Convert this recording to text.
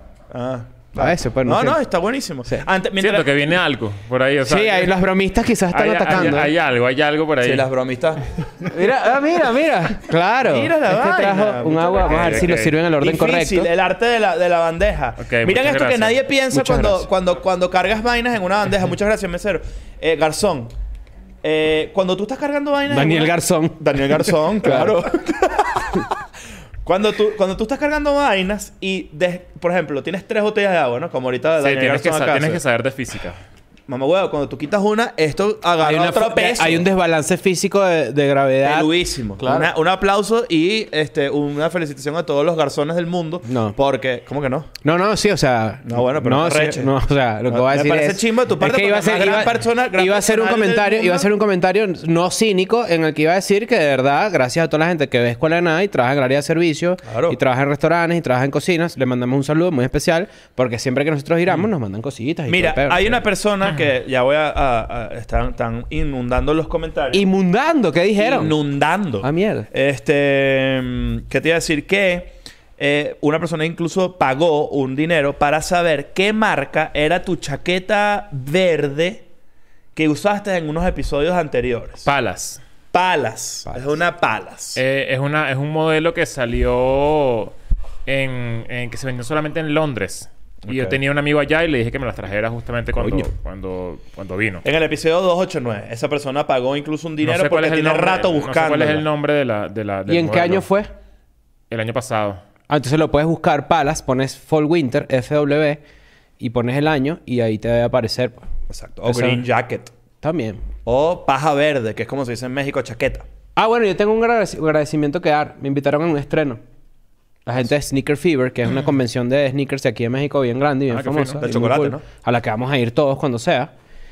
Ah. A veces, pues, no No, sé. no, está buenísimo. Sí. Antes, mientras- Siento que viene algo por ahí. O sea, sí, ahí los bromistas quizás están hay- hay- atacando. Hay, algo, hay algo por ahí. ¿eh? Sí, las bromistas. Mira, ah, mira, mira. Claro. Mira la este vaina. trajo un Muchas agua. Vamos a ver gracias. si lo Ok. sirven en el orden Difícil, correcto. el arte de la, de la bandeja. Ok, Miren muchas esto que gracias. nadie piensa Muchas cuando, gracias. cuando, cuando cargas vainas en una bandeja. Muchas gracias, mesero. Eh, garzón. eh, cuando tú estás cargando vainas. en Daniel una- Garzón. Daniel Garzón, claro. cuando, tú, cuando tú estás cargando vainas y, des- por ejemplo, tienes tres botellas de agua, ¿no? Como ahorita Sí, Daniel tienes, que Garzón sa- acá tienes hace. que saber de física. Mamá huevo, cuando tú quitas una, esto Hay, agarra una otro fa- peso. hay un desbalance físico de, de gravedad. Peluísimo. Claro. Una- un aplauso y este, una felicitación a todos los garzones del mundo. No. Porque, ¿cómo que no? No, no, sí, o sea. No, bueno, pero No, qué sí, reche. no, o sea, lo que No, voy a me decir. parece es- chimbo de tu parte es que iba a porque ser, además iba, gran persona- gran iba a ser un personal del comentario, mundo. iba a ser un comentario no cínico en el que iba a decir que de verdad, gracias a toda la gente que ve Escuela de Nada y trabaja en el área de servicio, Claro. y trabaja en restaurantes y trabaja en cocinas, le mandamos un saludo muy especial porque siempre que nosotros giramos nos mandan cositas. y Mm. Mira, todo el pedo, hay o sea. una persona que ya voy a... a- a- están, están inundando los comentarios. Inmundando, ¿qué dijeron? Inundando. Ah, mierda. Este... mm, ¿Qué te iba a decir? Que eh, una persona incluso pagó un dinero para saber qué marca era tu chaqueta verde que usaste en unos episodios anteriores. Palas. palas. Palas. Es una palas. Eh, es, una, es un modelo que salió en, en- que se vendió solamente en Londres. Y yo Ok. tenía un amigo allá y le dije que me las trajera justamente cuando, Coño. cuando, cuando vino. En el episodio 289. Esa persona pagó incluso un dinero porque tiene nombre, rato no sé buscando. cuál es el nombre de la, de la del ¿Y en qué modelo. año fue? El año pasado. Ah, entonces lo puedes buscar, Palas, pones Fall Winter, FW, y pones el año y ahí te debe aparecer. pues. Exacto. O Esa- Green Jacket. También. O paja verde, que es como se dice en México, chaqueta. Ah, bueno, yo tengo un agradec- agradecimiento que dar. Me invitaron a un estreno. La gente de Sneaker Fever, que es una convención de sneakers de aquí en México bien grande y bien Ah, qué fino. famosa. De y muy chocolate, ¿no? A la que vamos a ir todos cuando sea.